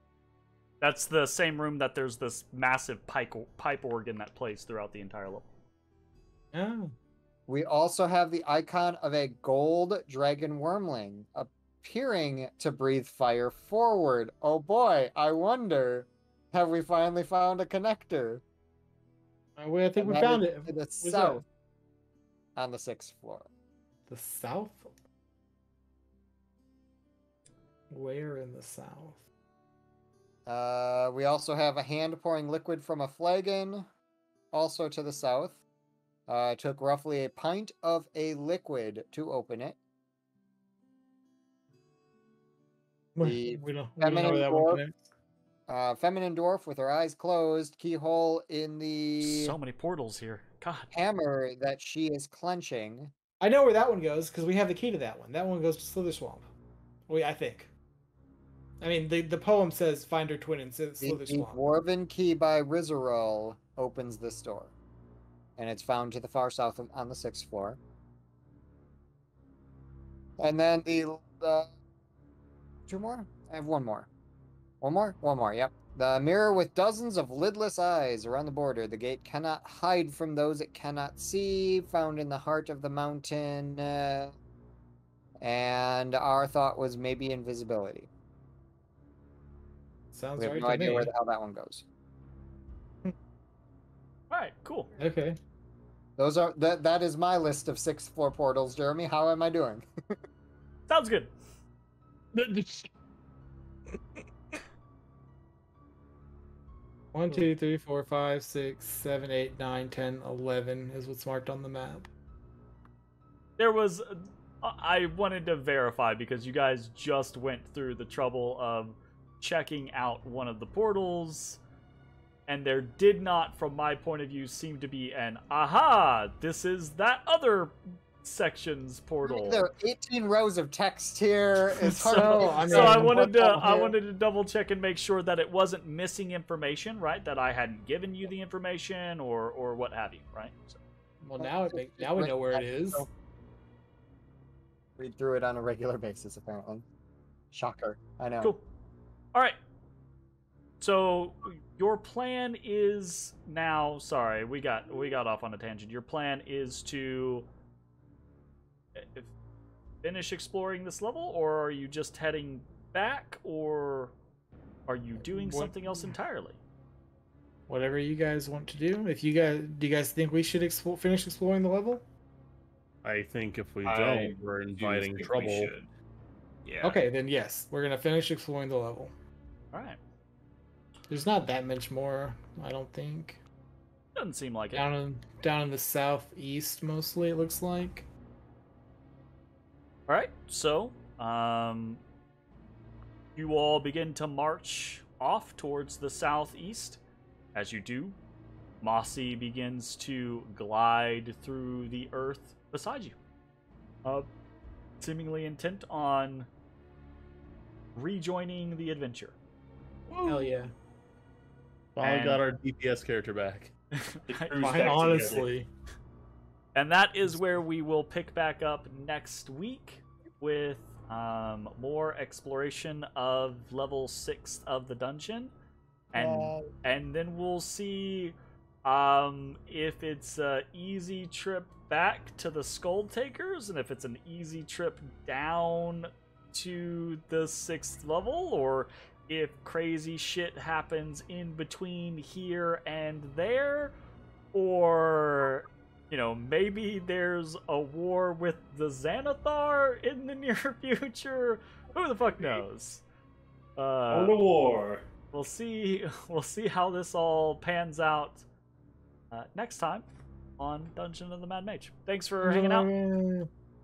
That's the same room that there's this massive pipe pipe organ that plays throughout the entire level. Oh. We also have the icon of a gold dragon wormling appearing to breathe fire forward. Oh boy, I wonder, have we finally found a connector? Uh, wait, I think And we found it. To the Where's south on the sixth floor. The south? Where in the south? Uh, we also have a hand pouring liquid from a flagon, also to the south. Uh, it took roughly a pint of a liquid to open it. The we don't, we don't know feminine where that dwarf- Uh, feminine dwarf with her eyes closed, keyhole in the So many portals here. God. hammer that she is clenching. I know where that one goes because we have the key to that one. That one goes to Slitherswamp. We, I think. I mean, the the poem says "Find her twin in Slither The, the Swamp." dwarven key by Rizarol opens this door, and it's found to the far south of, on the sixth floor. And then the uh, two more. I have one more. One more. One more. Yep. The mirror with dozens of lidless eyes around the border. The gate cannot hide from those it cannot see. Found in the heart of the mountain. Uh, and our thought was maybe invisibility. Sounds We have right no to idea me. where the hell that one goes. All right. Cool. Okay. Those are that. That is my list of sixth floor portals. Jeremy, how am I doing? Sounds good. One, two, three, four, five, six, seven, eight, nine, ten, eleven is what's marked on the map. There was. I wanted to verify because you guys just went through the trouble of checking out one of the portals, and there did not, from my point of view, seem to be an aha. This is that other section's portal. There are 18 rows of text here. It's hard. So- to I so I wanted to I wanted to double check and make sure that it wasn't missing information, right? That I hadn't given you the information or or what have you, right? So, Well, now it make, now we know where it is. read through it on a regular basis. Apparently, shocker. I know. cool. All right. So your plan is now. Sorry, we got we got off on a tangent. Your plan is to finish exploring this level, or are you just heading back, or are you doing What- something else entirely? Whatever you guys want to do. If you guys do, you guys think we should explore, finish exploring the level? I think if we don't, we're do inviting think we trouble. should. Yeah. Okay, then yes, we're gonna finish exploring the level. All right. There's not that much more, I don't think. Doesn't seem like it. Down in down in the southeast, mostly it looks like. All right, so um, you all begin to march off towards the southeast. As you do, Mossy begins to glide through the earth beside you, uh, seemingly intent on rejoining the adventure. Hell yeah! Finally And- got our DPS character back. The Right. crew's Fine, back together. honestly, And that is where we will pick back up next week with um, more exploration of level six of the dungeon, and and then we'll see um, if it's an easy trip back to the Skull Takers, and if it's an easy trip down to the sixth level, or if crazy shit happens in between here and there, or you know, maybe there's a war with the Xanathar in the near future. Who the fuck knows? Uh, On the war. we'll see. We'll see how this all pans out uh, next time on Dungeon of the Mad Mage. Thanks for hanging out.